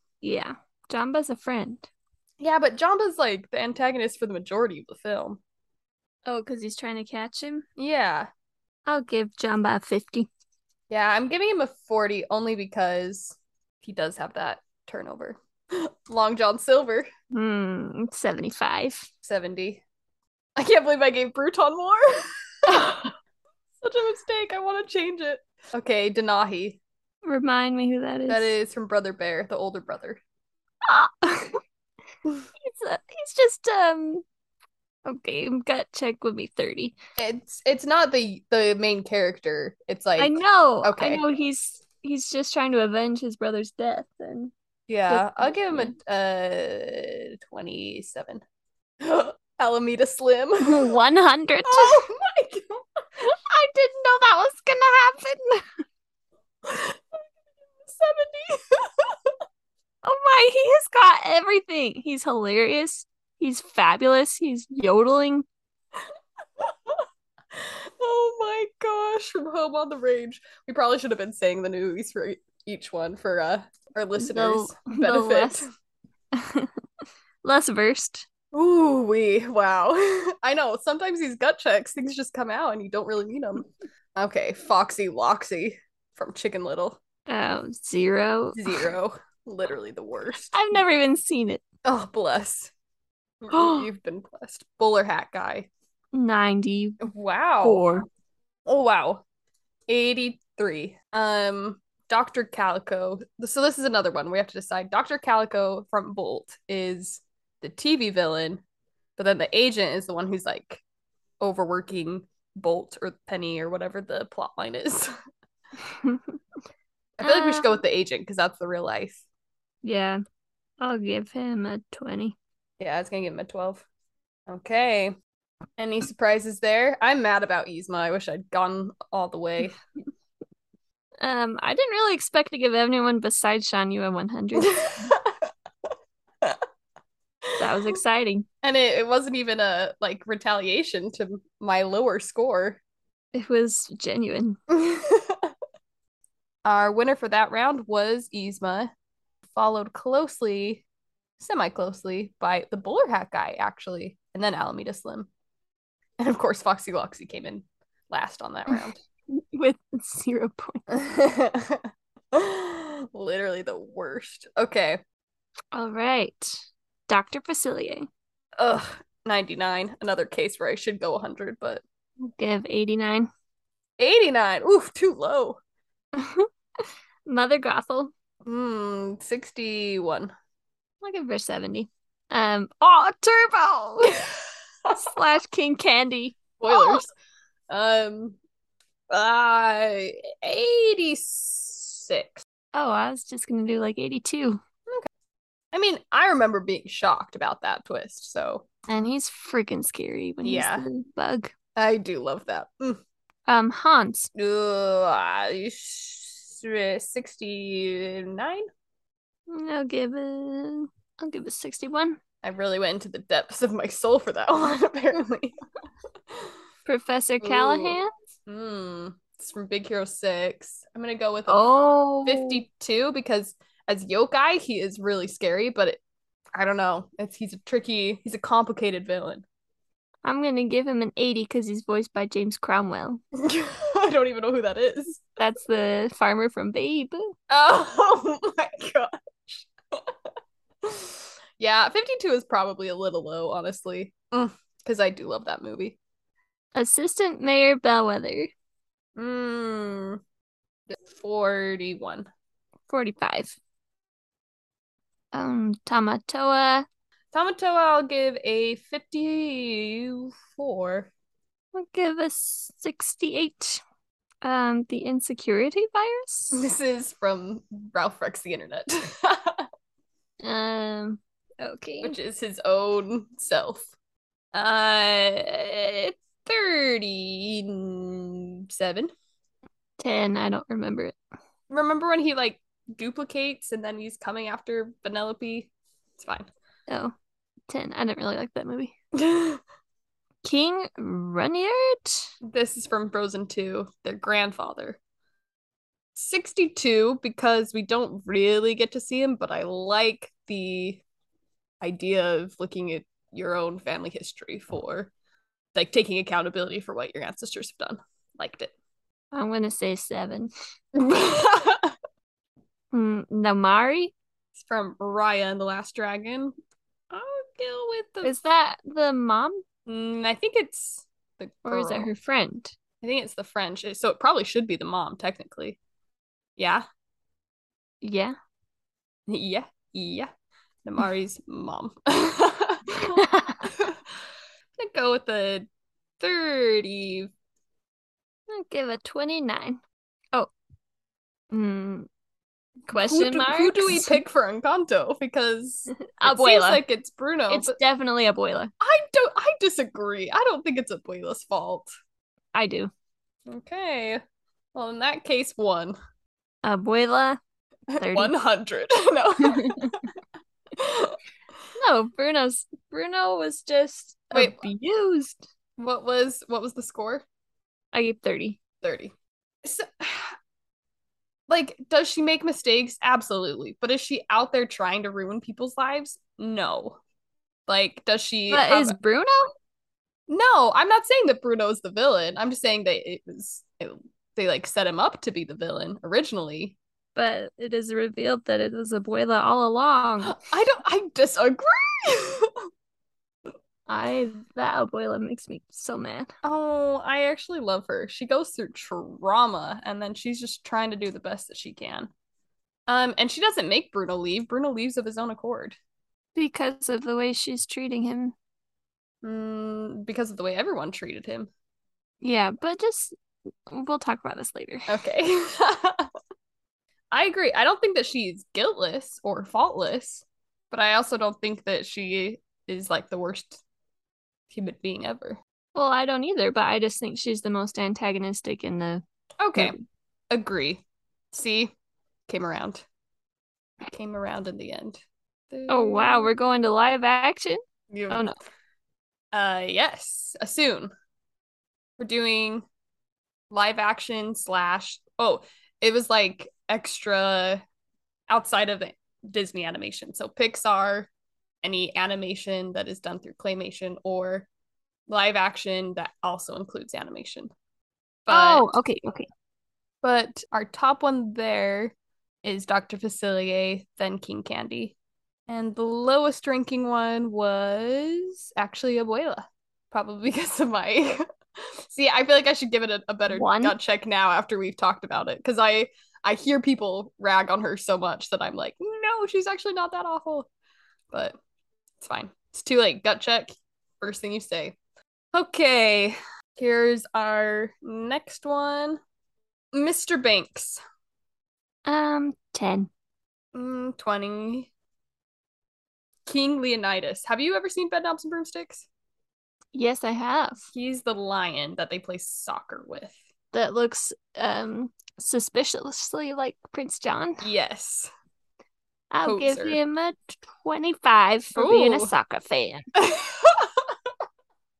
Yeah. Jamba's a friend. Yeah, but Jamba's like the antagonist for the majority of the film. Oh, because he's trying to catch him? Yeah. I'll give Jamba a 50. Yeah, I'm giving him a 40 only because he does have that turnover. Long John Silver, Hmm, 75. 70. I can't believe I gave Bruton more. Such a mistake. I want to change it. Okay, Danahi. Remind me who that is. That is from Brother Bear, the older brother. Ah! he's, a, he's just, um, okay, gut check would be 30. It's it's not the the main character. It's like I know. okay. I know he's he's just trying to avenge his brother's death and Yeah, I'll give him a uh, 27. Alameda Slim. 100. oh my god. I didn't know that was going to happen. 70. Oh my, he has got everything. He's hilarious. He's fabulous. He's yodeling. oh my gosh, from Home on the Range. We probably should have been saying the movies for e- each one for uh, our listeners' the benefit. Less versed. Ooh, we wow. I know. Sometimes these gut checks, things just come out and you don't really need them. Okay, Foxy Loxy from Chicken Little. Oh, zero. Zero. Literally the worst. I've never even seen it. Oh, bless. You- You've been blessed. Bowler hat guy. 94. Wow. Oh wow. 83. Um Dr. Calico. So this is another one we have to decide. Dr. Calico from Bolt is the TV villain, but then the agent is the one who's like overworking Bolt or Penny or whatever the plot line is. I feel like we should go Um. with the agent because that's the real life. Uh, yeah. I'll give him a 20. Yeah, I was gonna give him a 12. Okay. Any surprises there? I'm mad about Yzma. I wish I'd gone all the way. Um, I didn't really expect to give anyone besides Shanyu a 100. that that was exciting. and it, it wasn't even a like retaliation to my lower score It was genuine. our winner for that round was yzma followed closely semi closely by the bowler hat guy actually and then alameda slim and of course foxy loxy came in last on that round with zero points. literally the worst okay All right. Dr. Facilier, ugh 99 another case where i should go 100 but give 89. 89 oof too low Mother Gothel, Hmm, 61. I'll give her 70. Um, oh, Turbo slash King Candy. Spoilers. Um, uh, 86. Oh, I was just going to do like 82. I mean, I remember being shocked about that twist, so And he's freaking scary when he's Yeah. the bug. I do love that. Mm. Um, Hans, Uh, s- uh, 69? I'll give a, I'll give a 61. I really went into the depths of my soul for that one, apparently. Professor Ooh. Callahan. Hmm, it's from Big Hero 6. I'm gonna go with a Oh, 52 because as yokai he is really scary but it, i don't know it's he's a tricky he's a complicated villain I'm going to give him an 80 because he's voiced by James Cromwell. i don't even know who that is That's the farmer from Babe. oh my gosh yeah 52 is probably a little low honestly because i do love that movie Assistant Mayor Bellwether, mm, 41 45. Um, Tamatoa, Tamato, I'll give a 54. I'll give us 68. Um, the insecurity virus. This is from Ralph Rex the Internet. Um, okay. which is his own self. Uh, 37. 10, I don't remember it. Remember when he like duplicates and then he's coming after Penelope? It's fine. Oh, 10. I didn't really like that movie. King Runyard? This is from Frozen 2, their grandfather. 62, because we don't really get to see him, but I like the idea of looking at your own family history for like taking accountability for what your ancestors have done. Liked it. I'm gonna say seven. Mm, Namari? it's from Raya and the Last Dragon. I'll go with the. Is that the mom? Mm, I think it's the Or is it girl. her friend? I think it's the French. eh, So it probably should be the mom, technically. Yeah. Yeah. Yeah. Yeah. Namari's mom. I'm gonna go with the 30. I'll give a 29. Oh. Mm, question who do, marks? Who do we pick for Encanto? Because it Abuela. seems like it's Bruno. it's but definitely Abuela. I don't. I disagree. I don't think it's Abuela's fault. I do. Okay. Well, in that case, one. Abuela. 30. 100. no. No, Bruno's Bruno was just Wait. abused. what was what was the score? I gave 30. 30. So, like, does she make mistakes? Absolutely. But is she out there trying to ruin people's lives? No. Like, does she? But have- is Bruno? no, I'm not saying that Bruno is the villain. I'm just saying that it was it, they like set him up to be the villain originally. But it is revealed that it was Abuela all along. I don't. I disagree. I that Abuela makes me so mad. oh, I actually love her. She goes through trauma, and then she's just trying to do the best that she can. Um, and she doesn't make Bruno leave. Bruno leaves of his own accord. Because of the way she's treating him. Mm, because of the way everyone treated him. Yeah, but just we'll talk about this later. Okay. I agree. I don't think that she's guiltless or faultless, but I also don't think that she is like the worst human being ever. Well, I don't either, but I just think she's the most antagonistic in the Okay. movie. Agree. See? Came around. Came around in the end. Oh wow, we're going to live action? You- Oh no. Uh yes, uh, soon. We're doing live action slash oh, it was like extra outside of Disney animation. So Pixar, any animation that is done through claymation or live action that also includes animation. But oh, okay, okay. but our top one there is Dr. Facilier, then King Candy. And the lowest ranking one was actually Abuela, probably because of my. See, I feel like I should give it a, a better One? gut check now after we've talked about it because I I hear people rag on her so much that I'm like, no, she's actually not that awful. But it's fine. It's too late. Gut check, first thing you say. Okay, here's our next one. Mr. Banks, Um 10. mm, 20. King Leonidas. Have you ever seen Bedknobs and Broomsticks? Yes, I have. He's the lion that they play soccer with. That looks um suspiciously like Prince John. Yes. I'll give Poser. him a 25 for being a Ooh. soccer fan. I